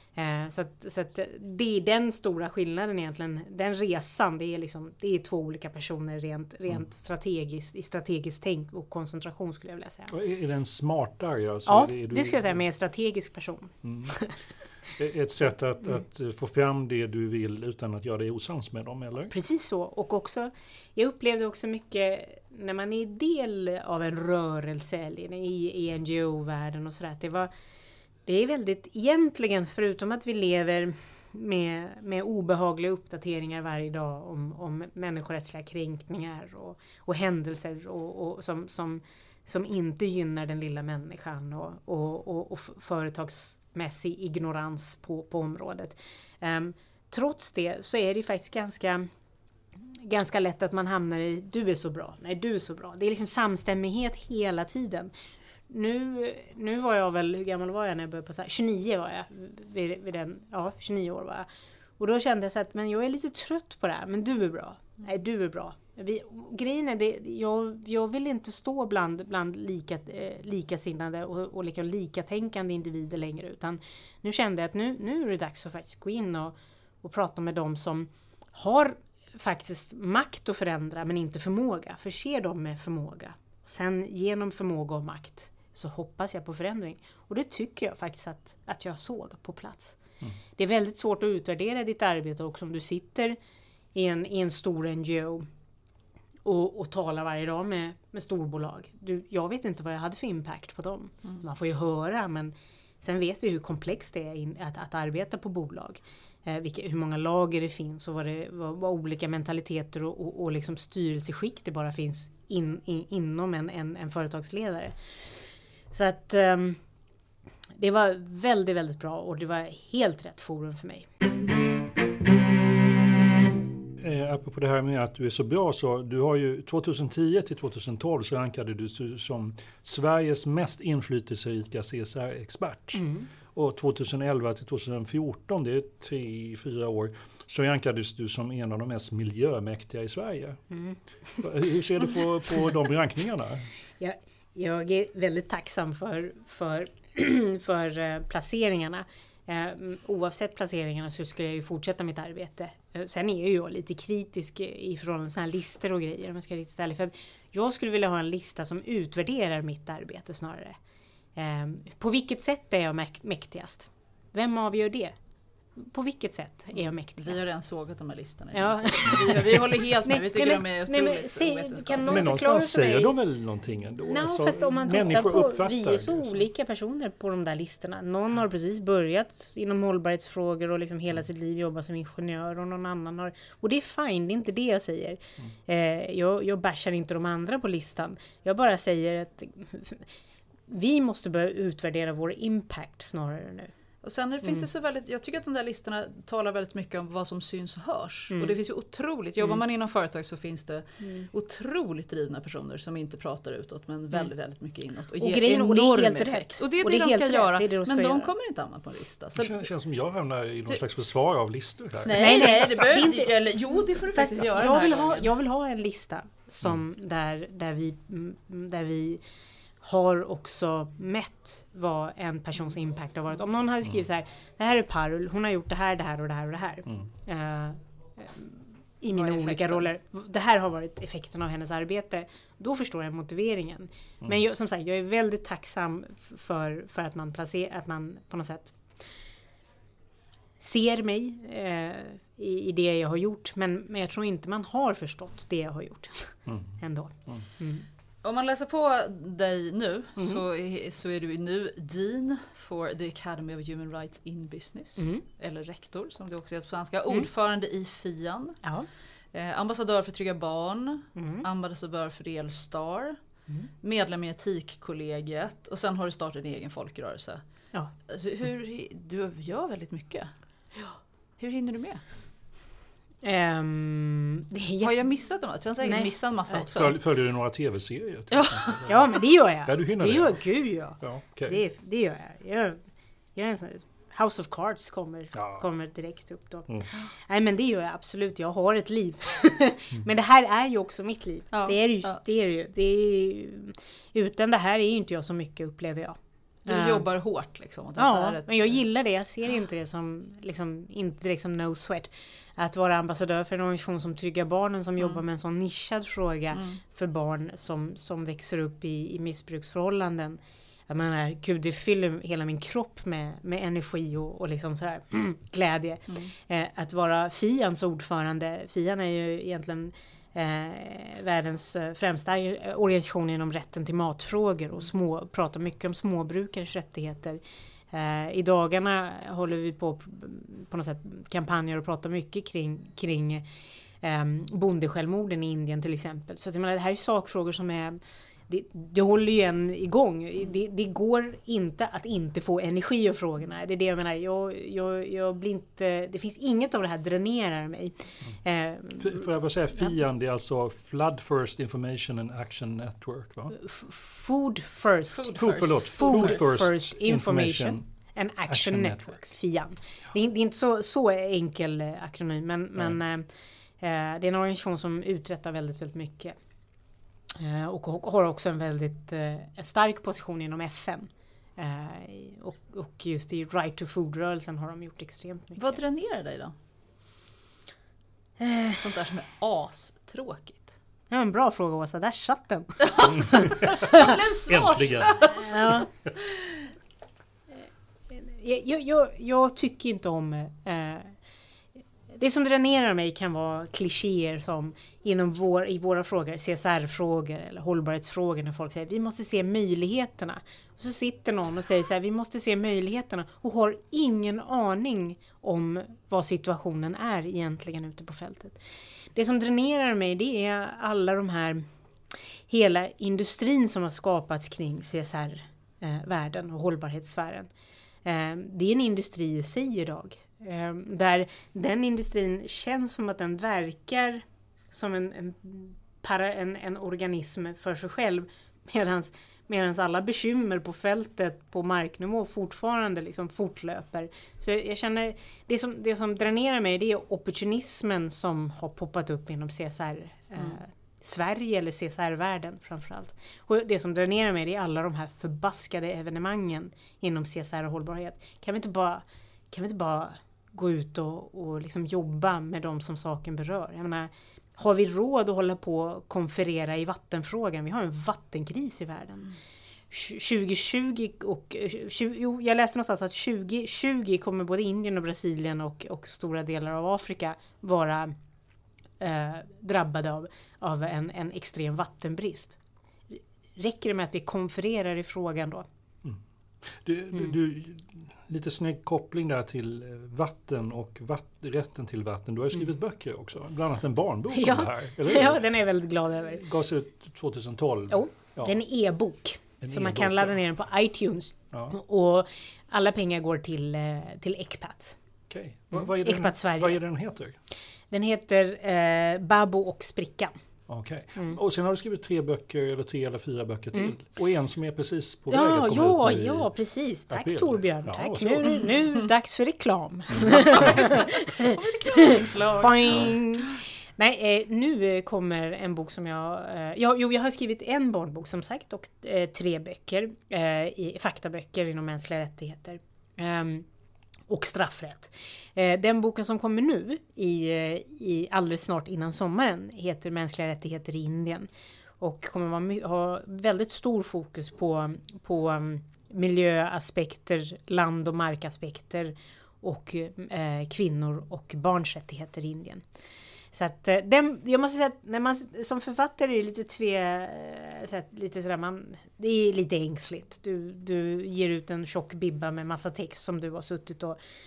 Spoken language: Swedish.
Eh, så att, så att det är den stora skillnaden egentligen. Den resan, det är, liksom, det är två olika personer rent, rent mm. strategiskt, i strategiskt tänk och koncentration skulle jag vilja säga. Och är den smartare? Alltså, ja, det, det skulle jag säga, mer strategisk person. Mm. Ett sätt att, mm. att, få fram det du vill utan att göra dig osams med dem, eller? Precis så. Och också, jag upplevde också mycket när man är del av en rörelse i, i NGO-världen och sådär. Det var det är väldigt, egentligen förutom att vi lever med, med obehagliga uppdateringar varje dag om, om människorättsliga kränkningar och, och händelser och, och som, som, som inte gynnar den lilla människan och, och, och, och företagsmässig ignorans på, på området. Um, trots det så är det faktiskt ganska ganska lätt att man hamnar i du är så bra, nej du är så bra. Det är liksom samstämmighet hela tiden nu, nu var jag väl, hur gammal var jag när jag började på så här, 29 var jag. Vid, vid den, ja, 29 år var jag. Och då kände jag så att men jag är lite trött på det här, men du är bra. Nej, du är bra. Vi, grejen är det, jag, jag vill inte stå bland, bland lika, eh, likasinnade och, och liksom likatänkande individer längre. Utan nu kände jag att nu, nu är det dags att faktiskt gå in och, och prata med dem som har faktiskt makt att förändra men inte förmåga. Förse dem med förmåga. Sen genom förmåga och makt så hoppas jag på förändring. Och det tycker jag faktiskt att, att jag såg på plats. Mm. Det är väldigt svårt att utvärdera ditt arbete också om du sitter i en, i en stor NGO och, och talar varje dag med, med storbolag. Du, jag vet inte vad jag hade för impact på dem. Mm. Man får ju höra men sen vet vi hur komplext det är in, att, att arbeta på bolag. Eh, vilka, hur många lager det finns och vad, det, vad, vad olika mentaliteter och, och, och liksom styrelseskick det bara finns in, in, inom en, en, en företagsledare. Så att um, det var väldigt, väldigt bra och det var helt rätt forum för mig. Eh, apropå det här med att du är så bra så du har ju 2010 till 2012 så rankade du som Sveriges mest inflytelserika CSR-expert. Mm. Och 2011 till 2014, det är tre, fyra år, så rankades du som en av de mest miljömäktiga i Sverige. Mm. Hur ser du på, på de rankningarna? Ja, jag är väldigt tacksam för, för, för eh, placeringarna. Eh, oavsett placeringarna så skulle jag ju fortsätta mitt arbete. Eh, sen är ju jag lite kritisk i förhållande till sådana här listor och grejer om jag ska vara riktigt ärlig. För jag skulle vilja ha en lista som utvärderar mitt arbete snarare. På vilket sätt är jag mäktigast? Vem avgör det? På vilket sätt är jag mäktigast? Vi har redan sågat de här listorna. Ja. Vi, vi håller helt med, vi tycker nej, de är otroligt nej, men, se, kan någon Men någonstans säger de väl någonting ändå? No, alltså, fast om man tittar på, vi är så liksom. olika personer på de där listorna. Någon har precis börjat inom hållbarhetsfrågor och liksom hela sitt liv jobbat som ingenjör och någon annan har... Och det är fine, det är inte det jag säger. Mm. Eh, jag, jag bashar inte de andra på listan. Jag bara säger att vi måste börja utvärdera vår impact snarare nu. Och sen mm. finns det mm. så väldigt, jag tycker att de där listorna talar väldigt mycket om vad som syns och hörs. Mm. Och det finns ju otroligt, jobbar mm. man inom företag så finns det mm. otroligt drivna personer som inte pratar utåt men mm. väldigt, väldigt mycket inåt. Och, och ger grejen, enorm och det är helt effekt. Rätt. Och det är det, det, de ska rätt. göra. Det det de ska men de kommer inte hamna på en lista. Så det känns, känns som jag hamnar i någon slags försvar av listor här. Nej, nej, det behöver inte. Eller, jo, det får du faktiskt göra. Jag vill, ha, jag vill ha en lista som där, där vi, där vi har också mätt vad en persons impact har varit. Om någon hade skrivit så här, det här är Parul, hon har gjort det här, det här och det här och det här. Mm. Uh, i mina olika effekten? roller. Det här har varit effekten av hennes arbete. Då förstår jag motiveringen. Men jag, som sagt, jag är väldigt tacksam för, för att man placerar, att man på något sätt ser mig eh, i, i det jag har gjort. Men, men jag tror inte man har förstått det jag har gjort. Ändå. Mm. Om man läser på dig nu Mhm. så, är, så är du nu Dean for the Academy of Human Rights in Business. Mm. Eller rektor som det också heter på svenska. Ordförande i FIAN. Ja. Eh, ambassadör för Trygga Barn. Mm. Ambassadör för Elstar. Medlem i Etikkollegiet. Och sen har du startat din egen folkrörelse. Ja. Alltså, hur, du gör väldigt mycket. Hur hinner du med? Ehm, det är Har jag missat något? Jag har säkert Nej. missat en massa också. Följ, följer du några tv-serier? Ja. men det gör jag. Ja, du hinner det det. gör gud ja. Ja, okej. Det, det gör jag. Jag, jag är en sån House of Cards kommer, Ja. kommer direkt upp då. Mm. Nej men det gör jag absolut. Jag har ett liv. men det här är ju också mitt liv. Ja, Det är ju. ja. Det ju. Det är ju. Utan det här är ju inte jag så mycket upplever jag. Du Eh, jobbar hårt liksom. Ja, ett- men jag gillar det. Jag ser inte det som, liksom, inte direkt som no sweat. Att vara ambassadör för en organisation som Trygga Barnen som jobbar med en sån nischad fråga för barn som, som växer upp i, i missbruksförhållanden. Jag menar, gud det fyller hela min kropp med, med energi och, och liksom så här, glädje. Eh, att vara FIANs ordförande, FIAN är ju egentligen eh, världens eh, främsta eh, organisation inom rätten till matfrågor och små, pratar mycket om småbrukares rättigheter. Eh, I dagarna håller vi på på något sätt kampanjer och pratar mycket kring, kring eh, bondesjälvmorden i Indien till exempel. Så att jag menar, det här är sakfrågor som är det, det håller ju en igång. Det, det går inte att inte få energi av frågorna. Det är det jag menar. Jag, jag, jag blir inte, det finns inget av det här dränerar mig. Eh, F- Får jag bara säga FIAN, det är alltså Flood First Information and Action Network va? food first. Food Food, first. förlåt, Food, Food first, information and action, Action network, Network. FIAN. Det är, det är inte så, så enkel eh, akronym men, men eh, eh, det är en organisation som uträttar väldigt, väldigt mycket. Eh, och har också en väldigt eh, stark position inom FN. Eh, och, och just i Right to Food-rörelsen har de gjort extremt mycket. Vad dränerar dig då? Sånt där som är astråkigt. Ja, en bra fråga Åsa, där satt den. Blev! Äntligen! Ja. Jag, jag, jag, jag tycker inte om... Eh, det som dränerar mig kan vara klichéer som inom vår, i våra frågor, CSR-frågor eller hållbarhetsfrågor när folk säger vi måste se möjligheterna. Och så sitter någon och säger så här, vi måste se möjligheterna och har ingen aning om vad situationen är egentligen ute på fältet. Det som dränerar mig det är alla de här hela industrin som har skapats kring CSR-världen eh, och hållbarhetssfären. Eh, det är en industri i sig idag eh, Där den industrin känns som att den verkar som en, en, para, en, en organism för sig själv. Medans, alla bekymmer på fältet på marknivå fortfarande liksom fortlöper. Så jag, känner, det som, det som dränerar mig det är opportunismen som har poppat upp inom CSR. Eh, Sverige eller CSR-världen framförallt. Och det som dränerar mig det är alla de här förbaskade evenemangen inom CSR och hållbarhet. Kan vi inte bara, kan vi inte bara gå ut och, och liksom jobba med de som saken berör? Jag menar, har vi råd att hålla på och konferera i vattenfrågan? Vi har en vattenkris i världen. 2020 och... eh, 20, jo, jag läste någonstans att 2020 kommer både Indien och Brasilien och, och stora delar av Afrika vara eh, drabbade av, av en, en extrem vattenbrist. Räcker det med att vi konfererar i frågan då? Du, Mm. du, du, lite snygg koppling där till eh, vatten och vatt, rätten till vatten. Du har ju skrivit böcker också, bland annat en barnbok Mm. Ja. om det här. Eller? Ja, den är jag väldigt glad över. Gavs ut 2012. Jo, Ja. det är en e-bok. Så man e-bok, kan ladda ner den på iTunes. Ja, Och alla pengar går till, eh, till Ecpat. okej. Vad, vad, är den, Ecpat Sverige. vad är den heter? Den heter eh, Babbo och Sprickan. Okej. Mm. Och sen har du skrivit tre böcker, eller tre eller fyra böcker till. Och en som är precis på väg att Ja, komma ja, ut nu ja, precis. Tack april. Torbjörn. Ja, Tack. Nu, nu dags för reklam. Boing. Nej, eh, nu kommer en bok som jag... Eh, ja, jo, jag har skrivit en barnbok som sagt och eh, tre böcker. I, faktaböcker inom mänskliga rättigheter. Ehm, och straffrätt. Eh, den boken som kommer nu i, eh, i alldeles snart innan sommaren heter Mänskliga rättigheter i Indien och kommer vara, ha väldigt stor fokus på, på mm, miljöaspekter, land och markaspekter och eh, kvinnor och barns rättigheter i Indien. Så att eh, den, jag måste säga att när man som författare är lite tve, eh, så att, lite sådär man, det är lite ängsligt. Du, du ger ut en tjock bibba med massa text som du har suttit och